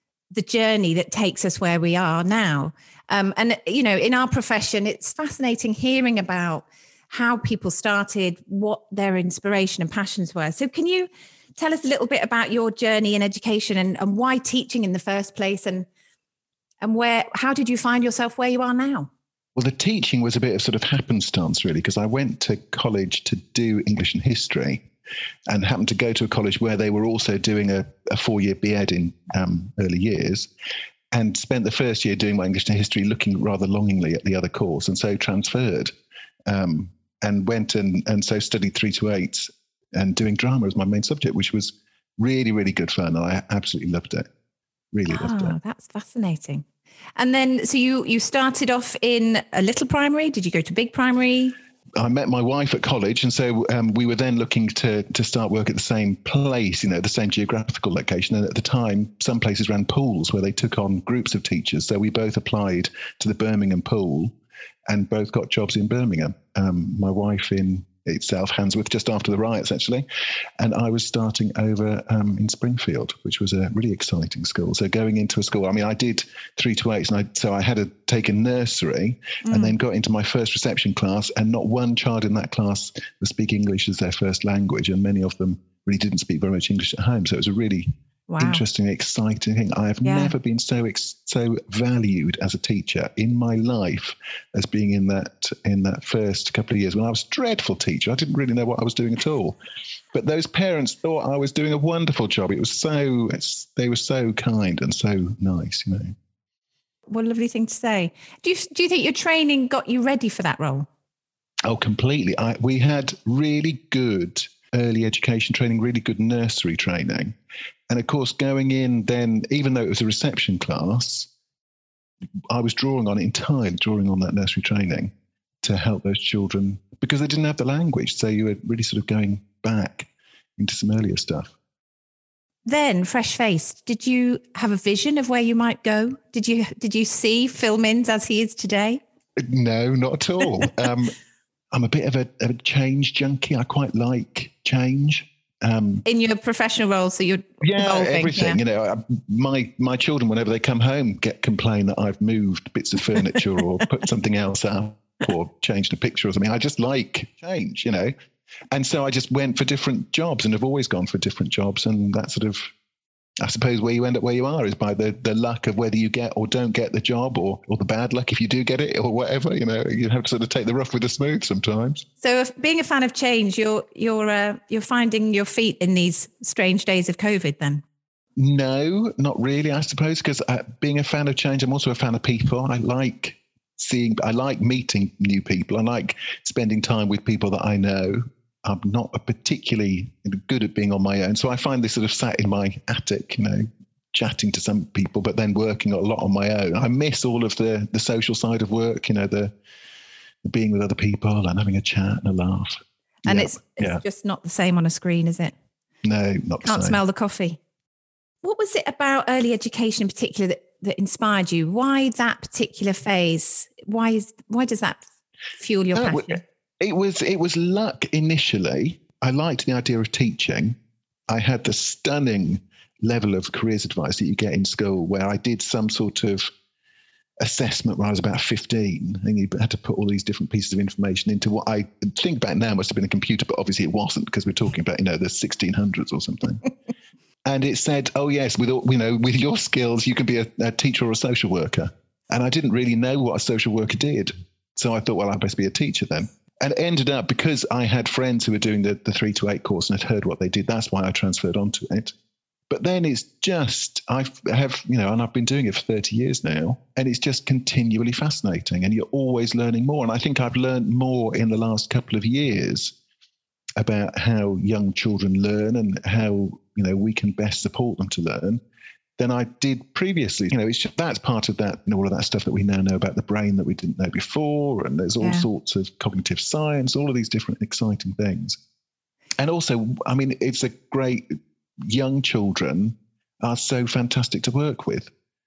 the journey that takes us where we are now. Um, and, you know, in our profession, it's fascinating hearing about how people started, what their inspiration and passions were. So, can you tell us a little bit about your journey in education and, and why teaching in the first place and and where how did you find yourself where you are now? Well, the teaching was a bit of sort of happenstance, really, because I went to college to do English and history and happened to go to a college where they were also doing a, a four year BEd in um, early years and spent the first year doing my English and history looking rather longingly at the other course and so transferred. Um, and went and, and so studied three to eight and doing drama as my main subject, which was really, really good fun. And I absolutely loved it. Really oh, loved it. Ah, that's fascinating. And then, so you you started off in a little primary. Did you go to big primary? I met my wife at college, and so um, we were then looking to to start work at the same place, you know, the same geographical location. And at the time, some places ran pools where they took on groups of teachers. So we both applied to the Birmingham pool, and both got jobs in Birmingham. Um, my wife in itself, Handsworth, just after the riots, actually. And I was starting over um, in Springfield, which was a really exciting school. So going into a school, I mean, I did three to eight, and I, so I had to take a nursery mm. and then got into my first reception class, and not one child in that class was speaking English as their first language, and many of them really didn't speak very much English at home. So it was a really Wow. interesting, exciting thing. I have yeah. never been so ex- so valued as a teacher in my life as being in that in that first couple of years when I was a dreadful teacher. I didn't really know what I was doing at all, but those parents thought I was doing a wonderful job. It was so they were so kind and so nice, you know. What a lovely thing to say. Do you do you think your training got you ready for that role? Oh, completely. I, we had really good early education training, really good nursery training. And of course, going in then, even though it was a reception class, I was drawing on it entirely, drawing on that nursery training to help those children because they didn't have the language. So you were really sort of going back into some earlier stuff. then fresh faced did you have a vision of where you might go did you did you see phil minns as he is today no not at all um, i'm a bit of a, a, change junkie i quite like change um, in your professional role so you're yeah evolving, everything yeah. you know my my children whenever they come home get complain that i've moved bits of furniture or put something else up or changed a picture or something i just like change you know and so I just went for different jobs and have always gone for different jobs. And that sort of, I suppose, where you end up where you are is by the, the luck of whether you get or don't get the job or, or the bad luck if you do get it or whatever. You know, you have to sort of take the rough with the smooth sometimes. So, if being a fan of change, you're you're uh, you're finding your feet in these strange days of COVID, then. No, not really. I suppose because uh, being a fan of change, I'm also a fan of people. I like seeing, I like meeting new people. I like spending time with people that I know. I'm not particularly good at being on my own. So I find this sort of sat in my attic, you know, chatting to some people, but then working a lot on my own. I miss all of the the social side of work, you know, the, the being with other people and having a chat and a laugh. And yeah, it's, it's yeah. just not the same on a screen, is it? No, not Can't smell the coffee. What was it about early education in particular that, that inspired you? Why that particular phase? Why is why does that fuel your passion? It was it was luck initially. I liked the idea of teaching. I had the stunning level of careers advice that you get in school where I did some sort of assessment when I was about 15 and you had to put all these different pieces of information into what I think back now must have been a computer, but obviously it wasn't because we're talking about, you know, the 1600s or something. and it said, oh yes, with, you know, with your skills, you can be a, a teacher or a social worker. And I didn't really know what a social worker did. So I thought, well, I best be a teacher then and ended up because I had friends who were doing the, the three to eight course and had heard what they did. That's why I transferred onto it. But then it's just, I have, you know, and I've been doing it for 30 years now, and it's just continually fascinating. And you're always learning more. And I think I've learned more in the last couple of years about how young children learn and how, you know, we can best support them to learn than I did previously. You know, it's just, that's part of that, you know, all of that stuff that we now know about the brain that we didn't know before. And there's all yeah. sorts of cognitive science, all of these different exciting things. And also, I mean, it's a great, young children are so fantastic to work with.